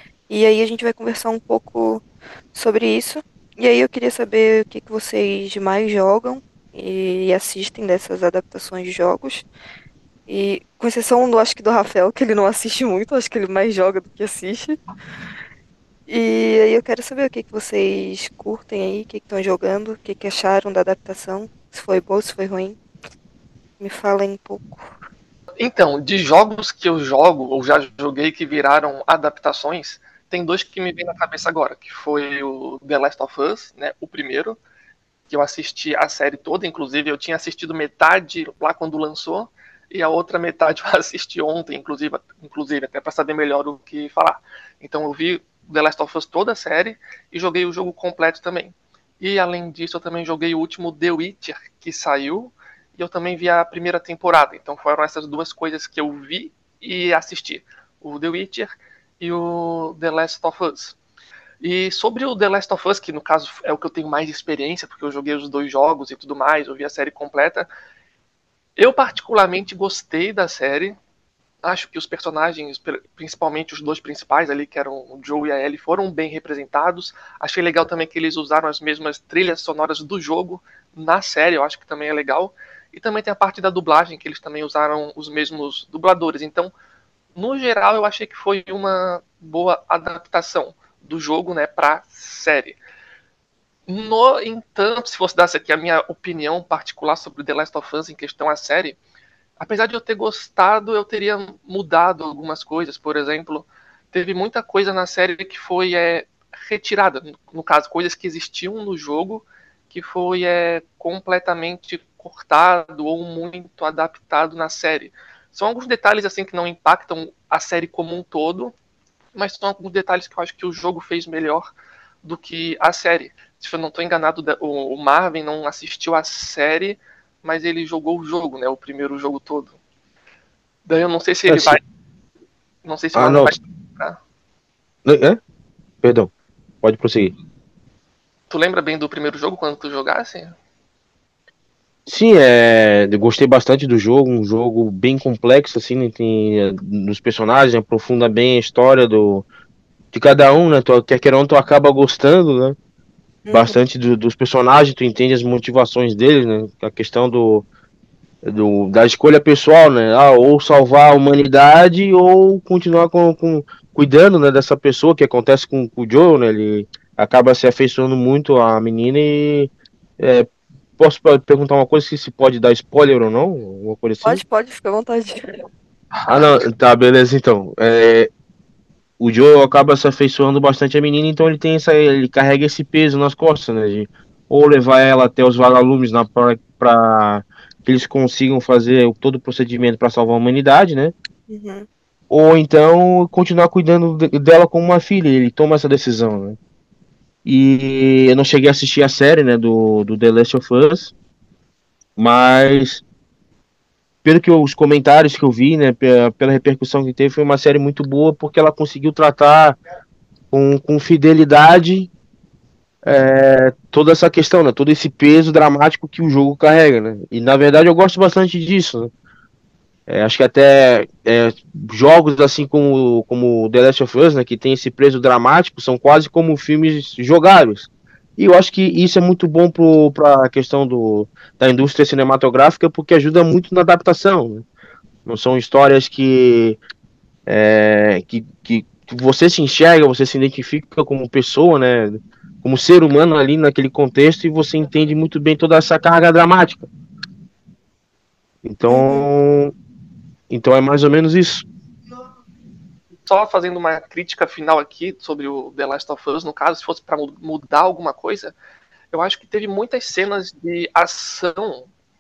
E aí a gente vai conversar um pouco sobre isso. E aí eu queria saber o que, que vocês mais jogam e assistem dessas adaptações de jogos. E com exceção do acho que do Rafael, que ele não assiste muito, acho que ele mais joga do que assiste. E aí eu quero saber o que, que vocês curtem aí, o que estão jogando, o que, que acharam da adaptação, se foi boa, se foi ruim. Me falem um pouco. Então, de jogos que eu jogo, ou já joguei que viraram adaptações, tem dois que me vêm na cabeça agora, que foi o The Last of Us, né, o primeiro, que eu assisti a série toda, inclusive eu tinha assistido metade lá quando lançou, e a outra metade eu assisti ontem, inclusive, inclusive até para saber melhor o que falar. Então eu vi The Last of Us toda a série e joguei o jogo completo também. E além disso, eu também joguei o último The Witcher que saiu e eu também vi a primeira temporada. Então foram essas duas coisas que eu vi e assisti: o The Witcher e o The Last of Us. E sobre o The Last of Us, que no caso é o que eu tenho mais experiência, porque eu joguei os dois jogos e tudo mais, eu vi a série completa. Eu particularmente gostei da série. Acho que os personagens, principalmente os dois principais ali, que eram o Joe e a Ellie, foram bem representados. Achei legal também que eles usaram as mesmas trilhas sonoras do jogo na série, eu acho que também é legal. E também tem a parte da dublagem, que eles também usaram os mesmos dubladores. Então, no geral, eu achei que foi uma boa adaptação do jogo, né, para série. No entanto, se fosse dar aqui a minha opinião particular sobre The Last of Us em questão à série, apesar de eu ter gostado, eu teria mudado algumas coisas. Por exemplo, teve muita coisa na série que foi é, retirada, no caso, coisas que existiam no jogo que foi é, completamente cortado ou muito adaptado na série. São alguns detalhes assim que não impactam a série como um todo, mas são alguns detalhes que eu acho que o jogo fez melhor do que a série. Se eu não estou enganado, o Marvin não assistiu a série, mas ele jogou o jogo, né? O primeiro jogo todo. Daí eu não sei se ele é, vai. Não sei se ah, não. vai. É? Perdão, pode prosseguir. Tu lembra bem do primeiro jogo quando tu jogasse? Sim, é, eu gostei bastante do jogo, um jogo bem complexo, assim, né, tem, nos personagens, aprofunda bem a história do, de cada um, né, tu, quer ou não, tu acaba gostando, né. Bastante do, dos personagens, tu entende as motivações deles, né, a questão do, do, da escolha pessoal, né, ah, ou salvar a humanidade ou continuar com, com cuidando, né, dessa pessoa, que acontece com, com o Joe, né, ele acaba se afeiçoando muito à menina e é, Posso perguntar uma coisa, se pode dar spoiler ou não? Uma coisa assim? Pode, pode, fica à vontade. Ah, não, tá, beleza, então. É, o Joe acaba se afeiçoando bastante a menina, então ele tem essa, ele carrega esse peso nas costas, né? De, ou levar ela até os vagalumes na para que eles consigam fazer todo o procedimento para salvar a humanidade, né? Uhum. Ou então continuar cuidando dela como uma filha. Ele toma essa decisão, né? E eu não cheguei a assistir a série, né, do, do The Last of Us, mas pelo que os comentários que eu vi, né, pela, repercussão que teve, foi uma série muito boa porque ela conseguiu tratar com, com fidelidade é, toda essa questão, né, todo esse peso dramático que o jogo carrega, né. E na verdade eu gosto bastante disso, né. É, acho que até é, jogos assim como, como The Last of Us, né, que tem esse preço dramático, são quase como filmes jogáveis. E eu acho que isso é muito bom para a questão do, da indústria cinematográfica, porque ajuda muito na adaptação. Né? Não são histórias que, é, que, que você se enxerga, você se identifica como pessoa, né, como ser humano ali naquele contexto, e você entende muito bem toda essa carga dramática. Então, então é mais ou menos isso. Só fazendo uma crítica final aqui sobre o The Last of Us, no caso, se fosse para mudar alguma coisa, eu acho que teve muitas cenas de ação